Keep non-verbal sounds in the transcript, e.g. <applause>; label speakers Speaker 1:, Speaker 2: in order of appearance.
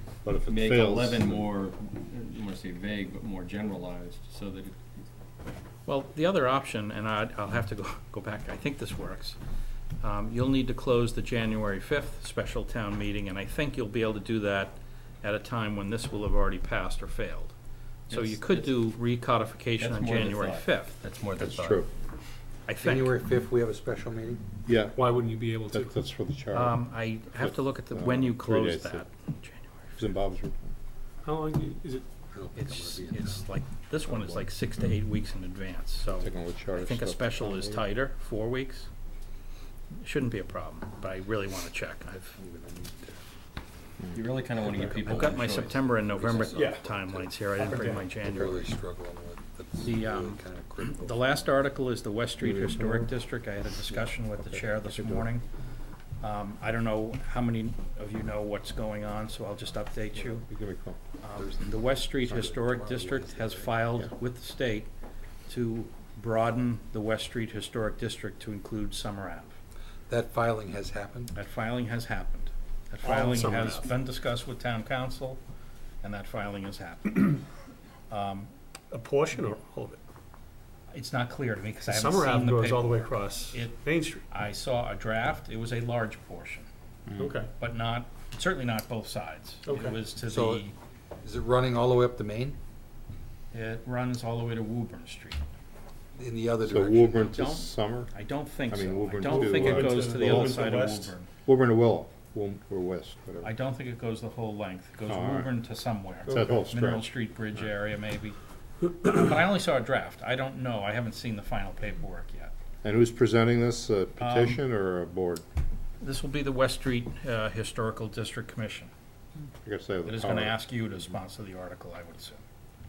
Speaker 1: But if it
Speaker 2: make
Speaker 1: fails,
Speaker 2: eleven
Speaker 1: then-
Speaker 2: more, I want to say vague, but more generalized, so that it
Speaker 3: Well, the other option, and I, I'll have to go, go back, I think this works. Um, you'll need to close the January fifth special town meeting, and I think you'll be able to do that at a time when this will have already passed or failed. So you
Speaker 2: It's-
Speaker 3: could
Speaker 2: it's-
Speaker 3: do recodification
Speaker 2: That's
Speaker 3: on
Speaker 2: more the
Speaker 3: January
Speaker 2: thought.
Speaker 3: fifth,
Speaker 2: That's more than
Speaker 1: That's true.
Speaker 3: I think.
Speaker 4: January 5th, we have a special meeting.
Speaker 1: Yeah,
Speaker 5: Why wouldn't you be able to?
Speaker 1: that- that's for the charter.
Speaker 3: Um, I have to look at the, when you
Speaker 1: Three
Speaker 3: close
Speaker 1: days,
Speaker 3: that.
Speaker 1: so-
Speaker 3: January.
Speaker 1: It's in Bob's report.
Speaker 5: How long you- is it?
Speaker 4: I don't think I'm
Speaker 3: It's,
Speaker 4: gonna be in town.
Speaker 3: it's like, this one is like six to eight weeks in advance, so
Speaker 1: Taking all the charter
Speaker 3: I think a
Speaker 1: stuff.
Speaker 3: special is tighter, four weeks. Shouldn't be a problem, but I really wanna check. I've,
Speaker 4: I'm gonna need to-
Speaker 2: You really kind of want to give people.
Speaker 3: I've got
Speaker 2: a
Speaker 3: my
Speaker 2: choice.
Speaker 3: September and November
Speaker 5: Yeah.
Speaker 3: timelines here, I didn't bring my January.
Speaker 4: Really struggling with, that's
Speaker 3: The,
Speaker 4: really
Speaker 3: um,
Speaker 4: kind of critical.
Speaker 3: The last article is the West Street Historic District, I had a discussion with the chair this morning. Um, I don't know how many of you know what's going on, so I'll just update you.
Speaker 1: You give me a call.
Speaker 3: Um, The West Street Historic District has filed with the state to broaden the West Street Historic District to include Summer Ave.
Speaker 4: That filing has happened.
Speaker 3: That filing has happened. That filing
Speaker 5: Summer
Speaker 3: has
Speaker 5: Ave.
Speaker 3: been discussed with town council, and that filing has happened.
Speaker 5: <clears throat>
Speaker 3: Um,
Speaker 5: A portion or all of it?
Speaker 3: It's not clear to me, because I haven't
Speaker 5: Summer
Speaker 3: seen
Speaker 5: Ave
Speaker 3: the
Speaker 5: goes all the way
Speaker 3: paper.
Speaker 5: across
Speaker 3: It-
Speaker 5: Main Street.
Speaker 3: I saw a draft, it was a large portion, Mm-hmm.
Speaker 5: Okay.
Speaker 3: but not, certainly not both sides.
Speaker 5: Okay.
Speaker 3: It was to
Speaker 4: So-
Speaker 3: the,
Speaker 4: Is it running all the way up to Maine
Speaker 3: it runs all the way to Woburn Street.
Speaker 4: in the other
Speaker 1: So
Speaker 4: direction?
Speaker 1: Woburn to
Speaker 3: Don't-
Speaker 1: Summer,
Speaker 3: I don't think
Speaker 1: I
Speaker 3: so.
Speaker 1: mean,
Speaker 3: I
Speaker 1: Woburn
Speaker 3: don't
Speaker 1: to,
Speaker 3: think
Speaker 1: uh,
Speaker 3: it goes to the
Speaker 5: Woburn
Speaker 3: other
Speaker 5: to
Speaker 3: side of
Speaker 5: West.
Speaker 3: Woburn.
Speaker 1: Woburn to Willow, Wom- or West, whatever.
Speaker 3: I don't think it goes the whole length. It goes
Speaker 1: Oh, all right.
Speaker 3: Woburn to somewhere.
Speaker 1: It's that whole
Speaker 3: Mineral
Speaker 1: stretch.
Speaker 3: Street Bridge area, maybe. But I only saw a draft. I don't know. I haven't seen the final paperwork yet.
Speaker 1: And who's presenting this, a petition or a board?
Speaker 3: This will be the West Street uh, Historical District Commission
Speaker 1: I guess they have the
Speaker 3: that is going to
Speaker 1: power.
Speaker 3: ask you to sponsor the article, I would assume.